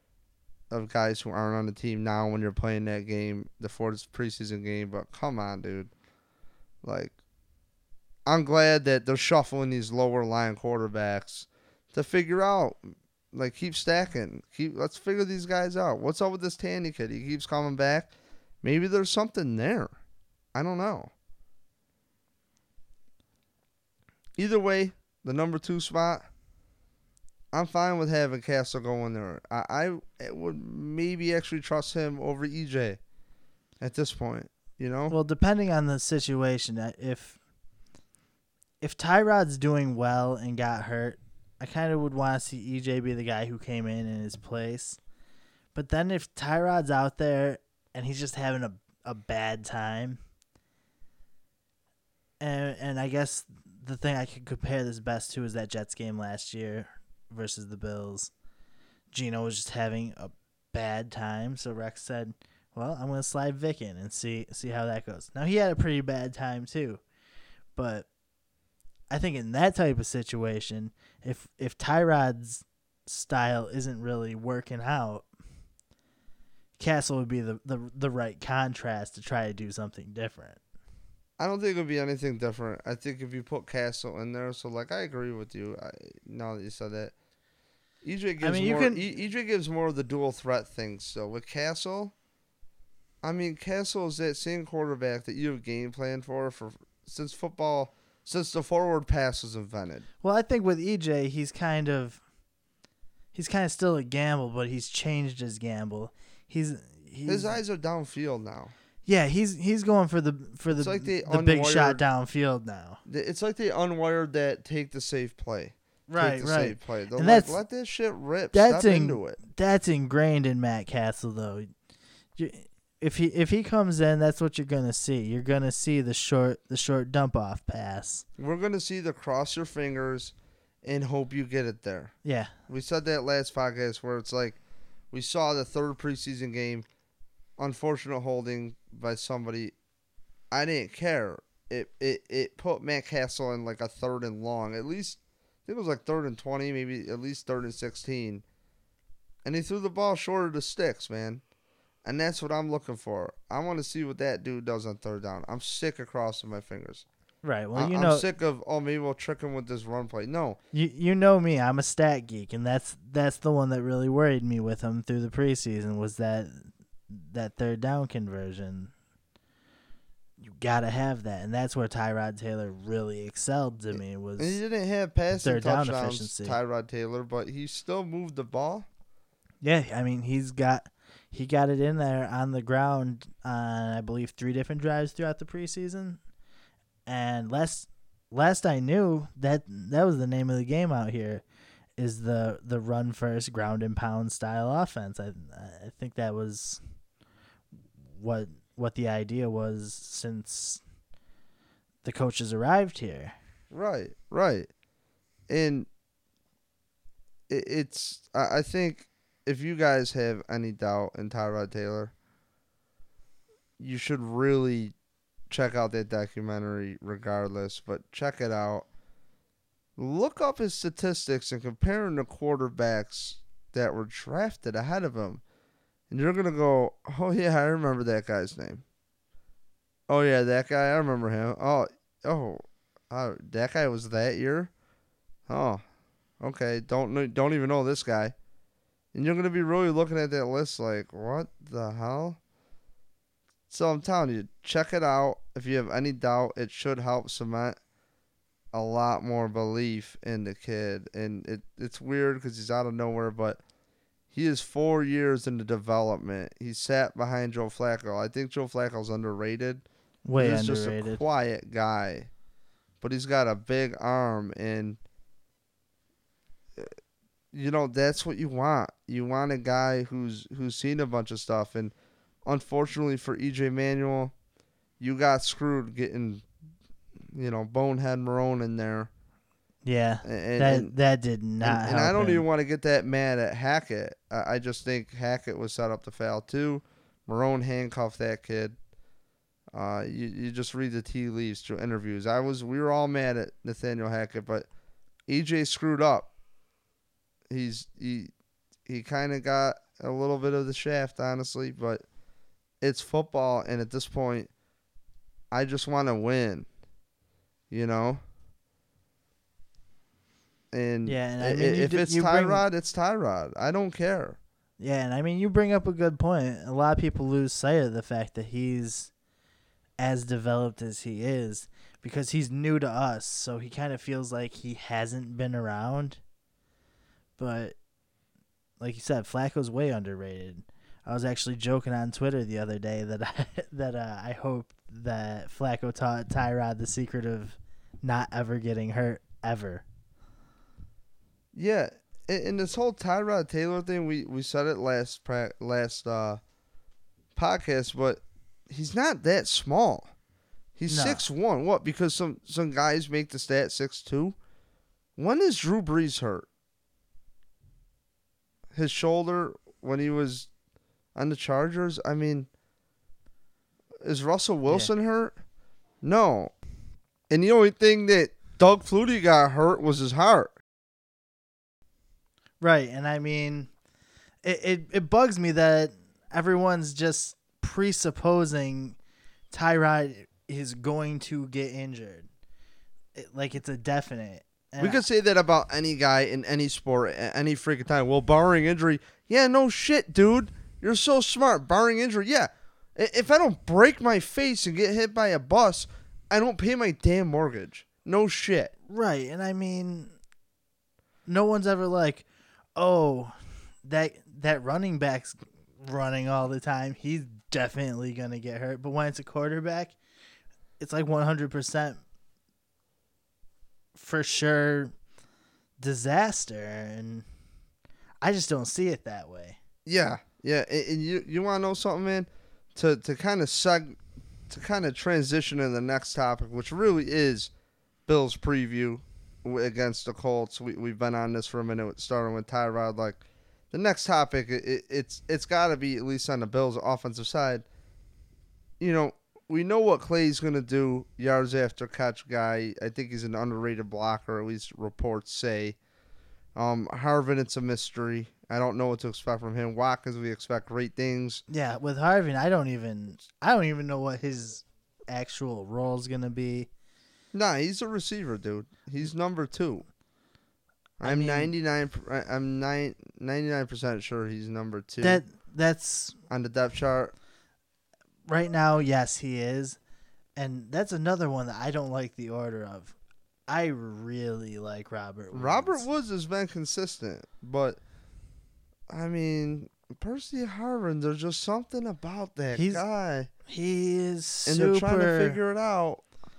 Of guys who aren't on the team now when you're playing that game, the fourth preseason game. But come on, dude. Like, I'm glad that they're shuffling these lower line quarterbacks to figure out like keep stacking. Keep let's figure these guys out. What's up with this Tandy kid? He keeps coming back. Maybe there's something there. I don't know. Either way, the number two spot, I'm fine with having Cassel go in there. I, I would maybe actually trust him over EJ at this point. You know? Well, depending on the situation, uh, if if Tyrod's doing well and got hurt, I kind of would want to see EJ be the guy who came in in his place. But then if Tyrod's out there and he's just having a a bad time, and and I guess the thing I could compare this best to is that Jets game last year versus the Bills. Geno was just having a bad time, so Rex said, "Well, I'm gonna slide Vick in and see see how that goes." Now he had a pretty bad time too, but I think in that type of situation, if if Tyrod's style isn't really working out, Cassel would be the, the the right contrast to try to do something different. I don't think it would be anything different. I think if you put Cassel in there, so like I agree with you. I, now that you said that, EJ gives mean, you more. can- E- EJ gives more of the dual threat thing. So with Cassel, I mean Cassel is that same quarterback that you have game plan for for since football since the forward pass was invented. Well, I think with EJ, he's kind of he's kind of still a gamble, but he's changed his gamble. He's, he's His eyes are downfield now. yeah, he's he's going for the for the like the big shot downfield now. It's like they unwired that take the safe play. Right, right. Play. They're And like, that's- let this shit rip. that's in- into it. That's ingrained in Matt Cassel though. If he if he comes in, that's what you're gonna see. You're gonna see the short the short dump off pass. We're gonna see the cross your fingers and hope you get it there. Yeah, We said that last podcast where it's like we saw the third preseason game, unfortunate holding by somebody. I didn't care. It it it put Matt Cassel in like a third and long. At least I think it was like third and twenty, maybe at least third and sixteen. And he threw the ball short of the sticks, man. And that's what I'm looking for. I want to see what that dude does on third down. I'm sick of crossing my fingers. right. Well, I- you I'm know sick of oh maybe we'll trick him with this run play. No, you you know me. I'm a stat geek, and that's that's the one that really worried me with him through the preseason was that that third down conversion. Gotta have that, and that's where Tyrod Taylor really excelled to me. Was And he didn't have passing Third down touchdowns, efficiency. Tyrod Taylor, but he still moved the ball. Yeah, I mean he's got he got it in there on the ground on I believe three different drives throughout the preseason, and last last I knew that that was the name of the game out here, is the the run first ground and pound style offense. I I think that was what what the idea was since the coaches arrived here. Right, right. And it, it's I, I think if you guys have any doubt in Tyrod Taylor, you should really check out that documentary regardless, but check it out. Look up his statistics and compare him to quarterbacks that were drafted ahead of him. And you're to go, oh, yeah, I remember that guy's name. Oh, yeah, that guy, I remember him. Oh, oh, oh that guy was that year? Oh, okay. Don't don't even know this guy. And you're to be really looking at that list like, what the hell? So I'm telling you, check it out. If you have any doubt, it should help cement a lot more belief in the kid. And it it's weird because he's out of nowhere, but he is four years into development. He sat behind Joe Flacco. I think Joe Flacco's underrated. Way he's just a quiet guy, but he's got a big arm and. uh, You know that's what you want. You want a guy who's who's seen a bunch of stuff, and unfortunately for EJ Manuel, you got screwed getting, you know, bonehead Marrone in there. Yeah, And, that and, that did not. and, and I don't him. even want to get that mad at Hackett. I, I just think Hackett was set up to fail too. Marrone handcuffed that kid. Uh, you you just read the tea leaves through interviews. I was we were all mad at Nathaniel Hackett, but EJ screwed up. He's he he kind of got a little bit of the shaft, honestly, but it's football, and at this point, I just want to win. You know. And Yeah, and I mean, if it's bring- Tyrod, it's Tyrod. I don't care. Yeah, and I mean, you bring up a good point. A lot of people lose sight of the fact that he's as developed as he is because he's new to us, so he kind of feels like he hasn't been around. But like you said, Flacco's way underrated. I was actually joking on Twitter the other day that I that uh, I hope that Flacco taught Tyrod the secret of not ever getting hurt ever. Yeah, in, in this whole Tyrod Taylor thing, we, we said it last pra- last uh, podcast, but he's not that small. He's No. six one. What? Because some some guys make the stat six two. When is Drew Brees hurt? His shoulder when he was on the Chargers. I mean, is Russell Wilson hurt? No. And the only thing that Doug Flutie got hurt was his heart. Right, and I mean, it, it it bugs me that everyone's just presupposing Tyrod is going to get injured, It- like it's a definite. And We could say that about any guy in any sport at any freaking time. Well, barring injury, yeah, no shit, dude. You're so smart. Barring injury, yeah. If I don't break my face and get hit by a bus, I don't pay my damn mortgage. No shit. right, and I mean, no one's ever like, oh, that that running back's running all the time. He's definitely gonna get hurt. But when it's a quarterback, it's like one hundred percent for sure disaster, and I just don't see it that way. Yeah, yeah. And, you you want to know something, man? To to kind of seg, to kind of transition in the next topic, which really is Bill's preview against the Colts. We we've been on this for a minute, starting with Tyrod. Like the next topic, it, it, it's it's got to be at least on the Bills' offensive side. You know, we know what Clay's gonna do, yards after catch guy. I think he's an underrated blocker, at least reports say. Um, Harvin, it's a mystery. I don't know what to expect from him. Watkins, we expect great things. Yeah, with Harvin, I don't even I don't even know what his actual role is gonna be. Nah, he's a receiver, dude. He's number two. I I'm mean- 99 I'm 9, 99% sure he's number two That that's on the depth chart. right now, yes, he is, and that's another one that I don't like the order of. I really like Robert. Woods. Robert Woods has been consistent, but I mean, Percy Harvin, there's just something about that He's guy, He is and super. they're trying to figure it out.